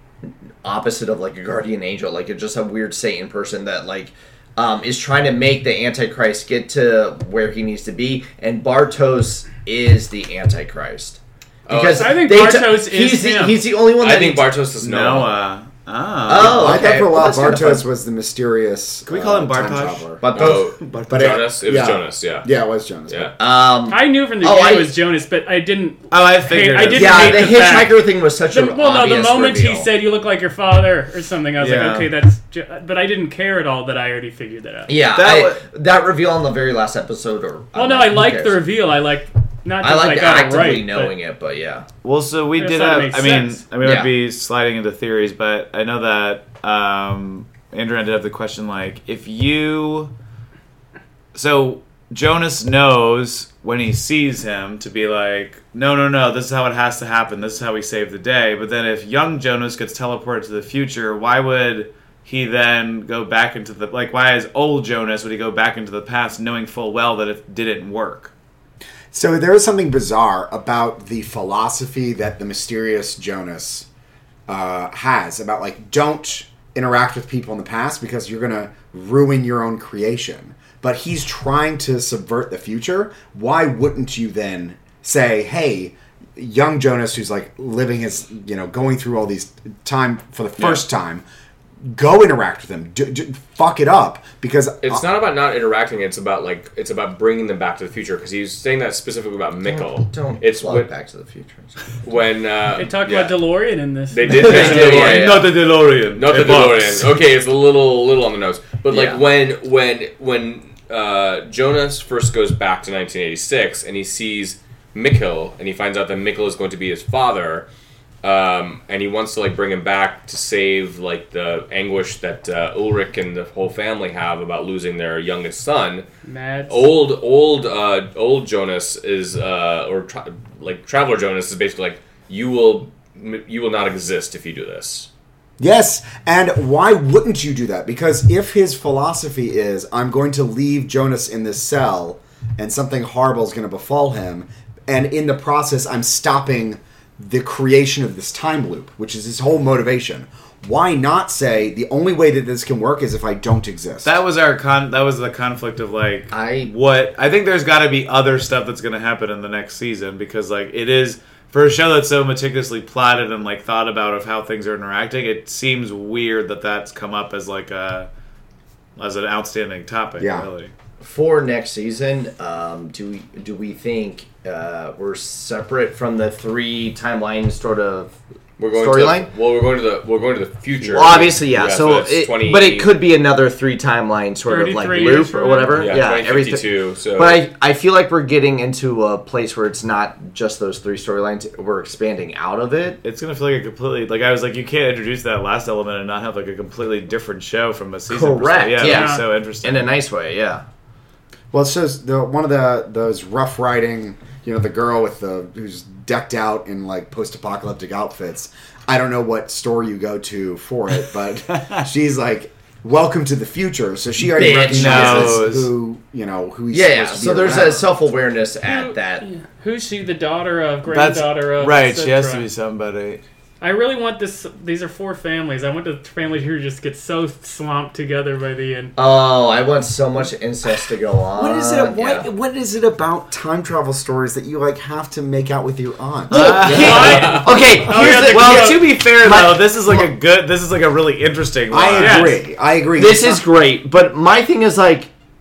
opposite of like a guardian angel, like it's just a weird Satan person that like um, is trying to make the Antichrist get to where he needs to be, and Bartos is the Antichrist. Oh, I think they Bartos is he's the, him. he's the only one. That I think needs- Bartos is Noah. Noah. Oh, Ah. I okay. thought for a Well, while that's kinda fun. Bartos was the mysterious. Can we call him uh, time Bartosz? traveler. Bartos. Oh, But, it- Jonas. It was yeah. Jonas. Yeah. Yeah, it was Jonas. Yeah. Um, Oh. I knew from the Oh, beginning I- it was Jonas, but I didn't. Oh, I figured. I it. didn't yeah, hate the, the fact- hitchhiker thing was such The, a well, no, the obvious moment he reveal. said you look like your father or something, I was Yeah. like, okay, that's. Jo- But I didn't care at all that I already figured that out. Yeah, That I- wa- that reveal on the very last episode. Or Well, I'm no, like, I who liked cares? the reveal. I liked not just I like I got it actively right, but- knowing it, but yeah, Well, so we Yes, did that have. makes I mean, sense. I mean, Yeah. I'd be sliding into theories, but I know that um, Andrew ended up the question like, if you, so Jonas knows when he sees him to be like, no, no, no, this is how it has to happen. This is how we save the day. But then if young Jonas gets teleported to the future, why would he then go back into the like? Why is old Jonas would he go back into the past knowing full well that it didn't work? So there was something bizarre about the philosophy that the mysterious Jonas uh, has about like don't interact with people in the past because you're gonna ruin your own creation. But he's trying to subvert the future. Why wouldn't you then say, "Hey, young Jonas, who's like living his, you know, going through all these time for the first time, go interact with him, do, do- fuck it up because It's not about not interacting. It's about like it's about bringing them back to the future because he's saying that specifically about Mickle. don't, don't it's plug when, Back to the Future. when uh, They talked yeah. about DeLorean in this. They did mention Yeah, yeah, DeLorean. yeah. Not the DeLorean. Not the It works. DeLorean. Okay, it's a little little on the nose. But like Yeah. when when when uh, Jonas first goes back to 1986 and he sees Mikkel and he finds out that Mikkel is going to be his father, um, and he wants to like bring him back to save like the anguish that uh, Ulrich and the whole family have about losing their youngest son Mads. old old uh, old Jonas is uh, or tra- like traveler Jonas is basically like you will you will not exist if you do this. Yes, and why wouldn't you do that? Because if his philosophy is, I'm going to leave Jonas in this cell and something horrible is going to befall him, and in the process, I'm stopping the creation of this time loop, which is his whole motivation, why not say the only way that this can work is if I don't exist? That was our con. That was the conflict of like I- what I think. There's got to be other stuff that's going to happen in the next season because like it is for a show that's so meticulously plotted and like thought about of how things are interacting. It seems weird that that's come up as like a as an outstanding topic. Yeah. Really. For next season, um, do we do we think uh, we're separate from the three timeline sort of? We're going Storyline? to the, well, we're going to the we're going to the future. Well, obviously, yeah. so, that's it, but it could be another three timeline sort of like 33 years loop from or now? whatever. yeah, Yeah, everything. 2052, So But I, I feel like we're getting into a place where it's not just those three storylines. We're expanding out of it. It's gonna feel like a completely like I was like you can't introduce that last element and not have like a completely different show from a season. perspective. Correct, Yeah. it'll be yeah. so interesting. In a nice way, yeah. Well, it shows the one of the those rough riding, you know, the girl with the who's decked out in like post-apocalyptic outfits. I don't know what store you go to for it, but she's like, "Welcome to the future." So she already Bitch. recognizes Knows. who you know who he's Yeah, yeah. supposed to So be there's around. a self awareness Who- at that. yeah. Who's she? The daughter of, that's granddaughter of. et right. She has to cetera. be somebody. I really want this. These are four families. I want the family who just gets so swamped together by the end. Oh, I want so much incest to go on. What is it? What, Uh, Yeah. what is it about time travel stories that you like have to make out with your aunt? Uh, Oh, Yeah. okay, here's yeah, the, the well, quote. to be fair No, though, this is like a good. This is like a really interesting. Line. I Yes. agree. I agree. this is It's not- great. But my thing is like,